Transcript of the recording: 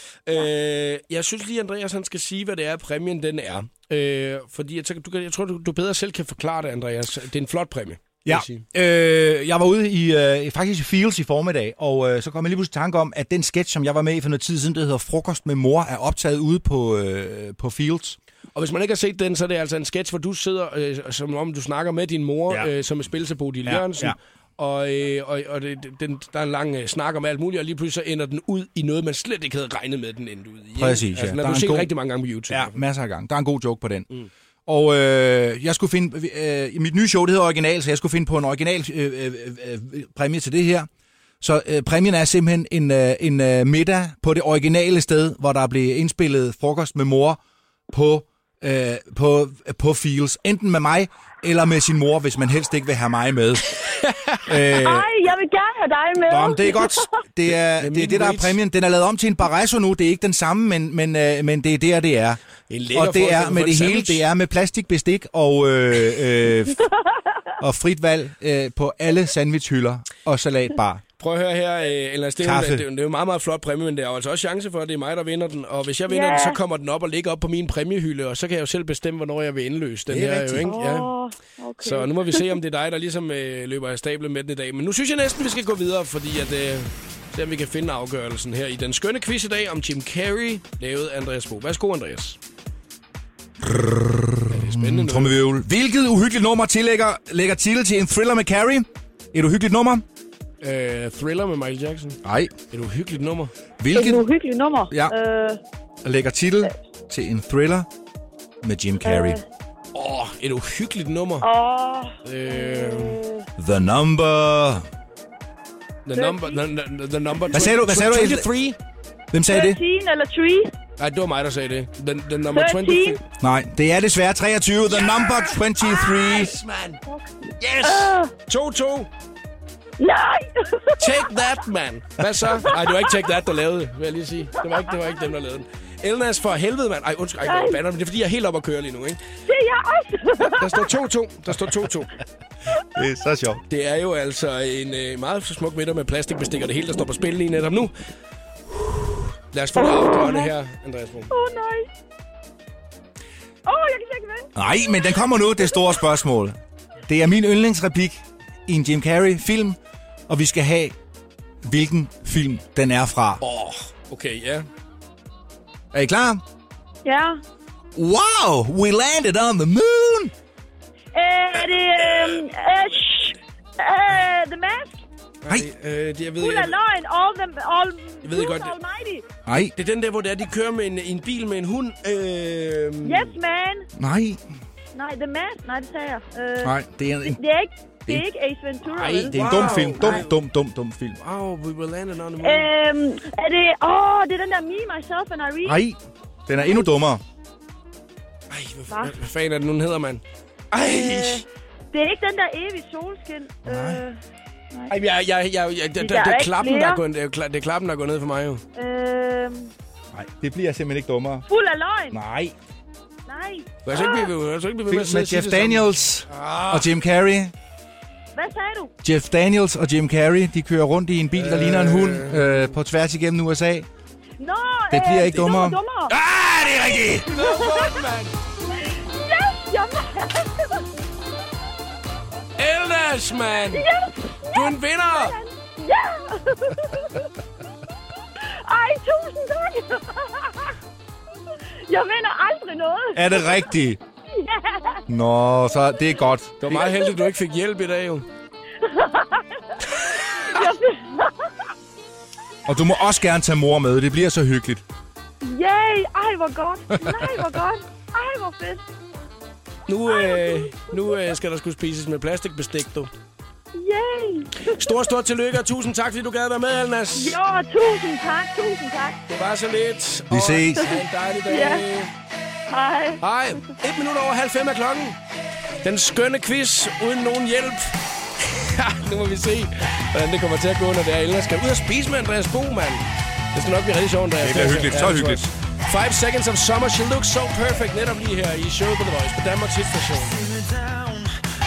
Øh, jeg synes lige, Andreas han skal sige, hvad det er, præmien den er. Øh, fordi jeg, tænker, du, kan- jeg tror, du, du bedre selv kan forklare det, Andreas. Det er en flot præmie. Ja, jeg øh, jeg var ude i øh, faktisk i Fields i formiddag, og øh, så kom jeg lige pludselig tanke om, at den sketch, som jeg var med i for noget tid siden, der hedder Frokost med mor, er optaget ude på, øh, på Fields. Og hvis man ikke har set den, så er det altså en sketch, hvor du sidder, øh, som om du snakker med din mor, Ja. ja. øh, som er spillet til Bodil Ja, Jørgensen. ja. Og, øh, og, og det, den, der er en lang øh, snak om alt muligt, og lige pludselig så ender den ud i noget, man slet ikke havde regnet med, den endte ud i. ikke? Præcis, ja. Altså, den Der har er du set god- rigtig mange gange på YouTube. Ja, masser af gange. Der er en god joke på den. Mm. Og øh, jeg skulle finde... Øh, mit nye show, det hedder Original, så jeg skulle finde på en original øh, øh, øh, præmie til det her. Så øh, præmien er simpelthen en, øh, en øh, middag på det originale sted, hvor der blev indspillet frokost med mor på øh, på, på Fields. Enten med mig, eller med sin mor, hvis man helst ikke vil have mig med. øh, Ej, jeg vil gerne have dig med. Nå, men det er godt. Det er det, er det der er præmien. Den er lavet om til en Barresso nu. Det er ikke den samme, men, men, øh, men det er der, det er. En lækker Og det er med det hele. Det er med plastikbestik og, øh, øh, og frit valg øh, på alle sandwichhylder og salatbar. Prøv at høre her, øh, Ellers, det, er det, er jo- det er jo meget, meget flot præmie, men der er jo altså også chance for, at det er mig, der vinder den. Og hvis jeg vinder Ja. den, så kommer den op og ligger op på min præmiehylde, og så kan jeg jo selv bestemme, hvornår jeg vil indløse den Det er her. rigtigt. Jo, ikke? Ja. Okay. Så nu må vi se, om det er dig, der ligesom øh, løber af stablet med den i dag. Men nu synes jeg næsten, vi skal gå videre, fordi at, øh, se om vi kan finde afgørelsen her i den skønne quiz i dag om Jim Carrey, lavet af Andreas Bo. Værsgo, Andreas. Ja, det er spændende. Hvilket uhyggeligt nummer tillægger lægger titel til en thriller med Carrie? Et uhyggeligt nummer? Øh, thriller med Michael Jackson. Nej. Et uhyggeligt nummer. Et Hvilket uhyggeligt nummer. Ja. Øh, lægger titel til en thriller med Jim Carrey? Øh. Åh, oh, et uhyggeligt nummer. åh, Øh, The Number. the number, the, the, the number Hvad sagde du? Hvad sagde du? 23? Hvem sagde det? 13 eller 3. Nej, det var mig, der sagde det. The, the number 13. 23. Nej, det er desværre 23. The Number 23. Yes, man. Yes! 2-2. Nej! Take that, man. Hvad så? Nej, det var ikke Take That, der lavede det, vil jeg lige sige. Det var ikke, det var ikke dem, der lavede den. Elnas for helvede, mand. Ej, undskyld, ej, bander, men det er fordi, jeg er helt op at køre lige nu, ikke? Det er jeg også. Der står 2-2. Der står 2-2. Det er så sjovt. Det er jo altså en øh, meget smuk midter med plastikbestik, og det hele, der står på spil lige netop nu. Lad os få det afgørende her, Andreas Brun. Åh, oh, nej. Åh, oh, jeg kan ikke vinde. Nej, men den kommer nu, det store spørgsmål. Det er min yndlingsreplik i en Jim Carrey-film, og vi skal have, hvilken film den er fra. Åh, oh, okay, ja. Er I klar? Ja. Wow, we landed on the moon! Øh, er det... Øh, øh, sh- The Mask? Nej. Øh, det, jeg ved, Fuld af jeg, løgn. All the... All, Jeg ved godt, det- Almighty. Nej, det er den der, hvor det er, de kører med en, en bil med en hund. Øh, Yes, man. nej, Nej, The Mask. Nej, det sagde jeg. Øh, nej, det er en, Det er ikke... Det er ikke Ace Ventura, Nej, det er en Wow. dum film. Dum, Nej. dum, dum, dum film. Wow, we were landed on the moon. Øhm, er det... Åh, oh, det er den der Me, Myself and Irene. Nej, den er endnu dummere. Ej, hvad, hvad, hvad fanden er det nu, den hedder, mand? Ej, Det er ikke den der evige solskin. Øh, Ej jeg, jeg, jeg, jeg, det, det, Der er det, er klappen, der er gået, det, er, det er klappen, der er gået ned for mig, jo. øhm, Nej, det bliver simpelthen ikke dummere. fuld af løgn. Nej. Nej. Jeg så ikke blive, blive ved med Film at sige Jeff? Daniels Ah, og Jim Carrey. Hvad sagde du? Jeff Daniels og Jim Carrey, de kører rundt i en bil, der ligner en hund, øh, på tværs igennem USA. Nå, Det bliver øh, ikke er dummere. dummere. Ah, det er rigtigt! det var godt, mand. Yes, mand. Yes! Du er en vinder. Ja! Ej, tusind tak! Jeg vinder aldrig noget. Er det rigtigt? Nå, så det er godt. Det var meget heldigt, at du ikke fik hjælp i dag, jo. Og du må også gerne tage mor med, det bliver så hyggeligt. Yay! Ej, hvor godt. Nej, hvor godt. Ej, hvor fedt. Nu, øh, nu øh, skal der skulle spises med plastikbestik, du. Yay! Stor, stor tillykke, og tusind tak, fordi du gad være med, Alnas. Jo, tusind tak, tusind tak. Det var så lidt. Vi og ses. Ha' en dejlig dag. Ja. Hej. Hej. Et minut over halv fem er klokken. Den skønne quiz uden nogen hjælp. Ja, nu må vi se, hvordan det kommer til at gå, når det er Elna skal ud og spise med Andreas Bo, mand. Det skal nok blive rigtig sjovt, Andreas. Det bliver hyggeligt, så det tror jeg. hyggeligt. Five Seconds of Summer, She Looks So Perfect, netop lige her i showet på The Voice på Danmarks hitstation.